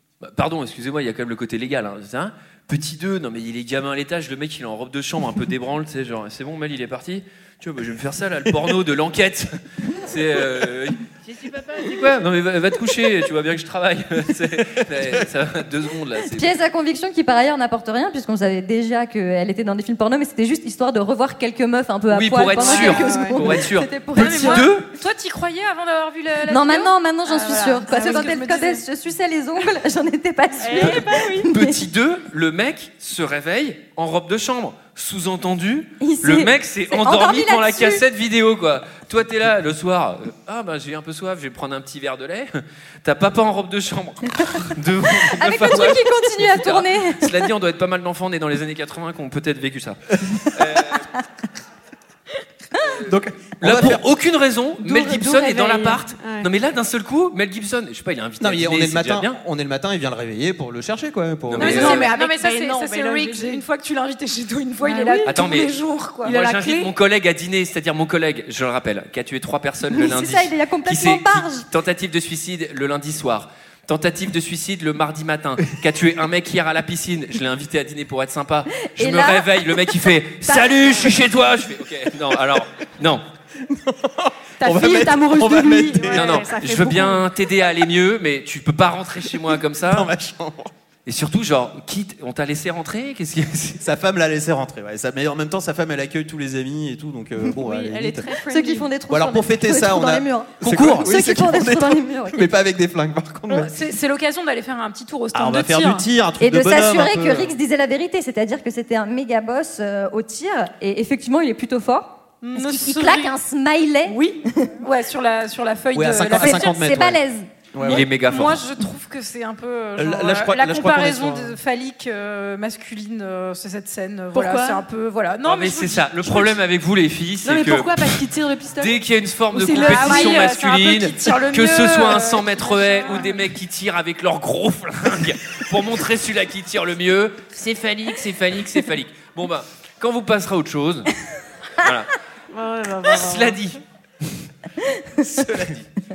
Bah, pardon, excusez-moi, il y a quand même le côté légal. hein, c'est ça petit 2, non mais il est gamin à l'étage, le mec il est en robe de chambre, un peu débranle, tu sais, genre c'est bon, Mel il est parti. Tu vois, bah, je vais me faire ça là, le porno de l'enquête. C'est. euh, J'ai dit, papa, c'est quoi Non mais va, va te coucher, tu vois bien que je travaille. C'est- mais ça va, deux secondes là. c'est- Pièce à conviction qui par ailleurs n'apporte rien puisqu'on savait déjà qu'elle était dans des films porno, mais c'était juste histoire de revoir quelques meufs un peu à Oui, poil pour être pendant sûr. quelques Ouais, ouais. secondes. Pour être sûr. C'était pour Non, mais Petit moi- 2, Toi, t'y croyais avant d'avoir vu la, la Non, vidéo maintenant, maintenant j'en Ah, suis voilà. sûre. Parce Ah, que oui, quand je elle, me quand elle disais. se suçait les ongles, j'en étais pas sûre. Eh ben oui. Petit 2, le mec se réveille en robe de chambre. Sous-entendu, Il le s'est- mec s'est s'est endormi endormi dans la là-dessus. cassette vidéo, quoi. Toi, t'es là le soir. euh, ah, bah, j'ai un peu soif, je vais prendre un petit verre de lait. T'as papa en robe de chambre. Devant la Avec le femme. truc qui continue à etc. tourner. Cela dit, on doit être pas mal d'enfants nés dans les années 80 qui ont peut-être vécu ça. Donc, on Là, va pour faire- aucune raison, Mel d'où Gibson est dans réveil. l'appart. Ouais. Non, mais là, d'un seul coup, Mel Gibson, je sais pas, il est invité Non, à mais on dîner, est le c'est déjà matin, bien. on est le matin, il vient le réveiller pour le chercher, quoi. Pour Non, Non, mais, Mais ça, non, c'est- mais non, avec- mais ça, mais c'est- non, ça, mais c'est Ah là, rigged. j'ai- Une fois que tu l'as invité chez toi, une fois, Bah il est là oui. Attends, tous mais- les jours. Quoi. Il a Moi, la j'invite clé. mon collègue à dîner, c'est-à-dire mon collègue, je le rappelle, qui a tué trois personnes le Mais lundi. c'est ça, il est qui complètement s'est- qui- barge. tentative de suicide le lundi soir. Tentative de suicide le mardi matin. Qui a tué un mec hier à la piscine. Je l'ai invité à dîner pour être sympa. Je Et me là- réveille, le mec il fait Salut, je suis chez toi. Je fais Ok, non, alors, non, On Ta va fille est mettre- on amoureuse de va lui. mettre des- Ouais, non, non. ça fait Je veux beaucoup. bien t'aider à aller mieux, mais tu peux pas rentrer chez moi comme ça. dans ma chambre. Et surtout, genre, quitte, on t'a laissé rentrer Qu'est-ce qui. Sa femme l'a laissé rentrer. Ouais. Sa- Mais en même temps, sa femme, elle accueille tous les amis et tout, donc euh, bon. à la Oui, elle est limite. très friendly. Ceux qui font des trous Bon, alors, sur pour les- fêter sur les ça, trous on dans a- les murs. C'est Concours. quoi Oui, Ceux qui font des trous dans les murs. Mais pas avec des flingues, par contre. mais- C'est c'est l'occasion d'aller faire un petit tour au stand Ah, on va de faire tir. du tir, un truc Et de, bonhomme, un s'assurer peu. que Rix disait la vérité, c'est-à-dire que c'était un méga boss euh, au tir, et effectivement il est plutôt fort. Ne Parce qu'il- se- il claque hein un smiley. Oui, ouais, sur la, sur la feuille Ouais, de à la 50 feuille de C'est mètres, ouais. balèze. Il est méga fort. Moi, je trouve que c'est un peu euh, Euh, genre, là- là, je euh, crois- la là, je crois qu'on est sur comparaison un- de- phallique euh, masculine euh, c'est cette scène. euh, Pourquoi voilà, c'est un peu voilà. Non, Non, mais je vous c'est le ça. dis, Le je vous problème avec vous, les filles, Non, c'est mais que pourquoi Parce qu'il tire le pistolet dès qu'il y a une forme Ou de c'est le compétition Hawaï, euh, c'est un peu qui masculine, tire le que ce mieux, soit un euh, 100 mètres haie machin. ou des mecs qui tirent avec leur gros flingue pour montrer celui-là qui tire le mieux, c'est phallique, c'est phallique, c'est phallique. Bon, bah, quand vous passerez à autre chose. Voilà. Ouais, bah, bah, bah. Cela dit, cela dit,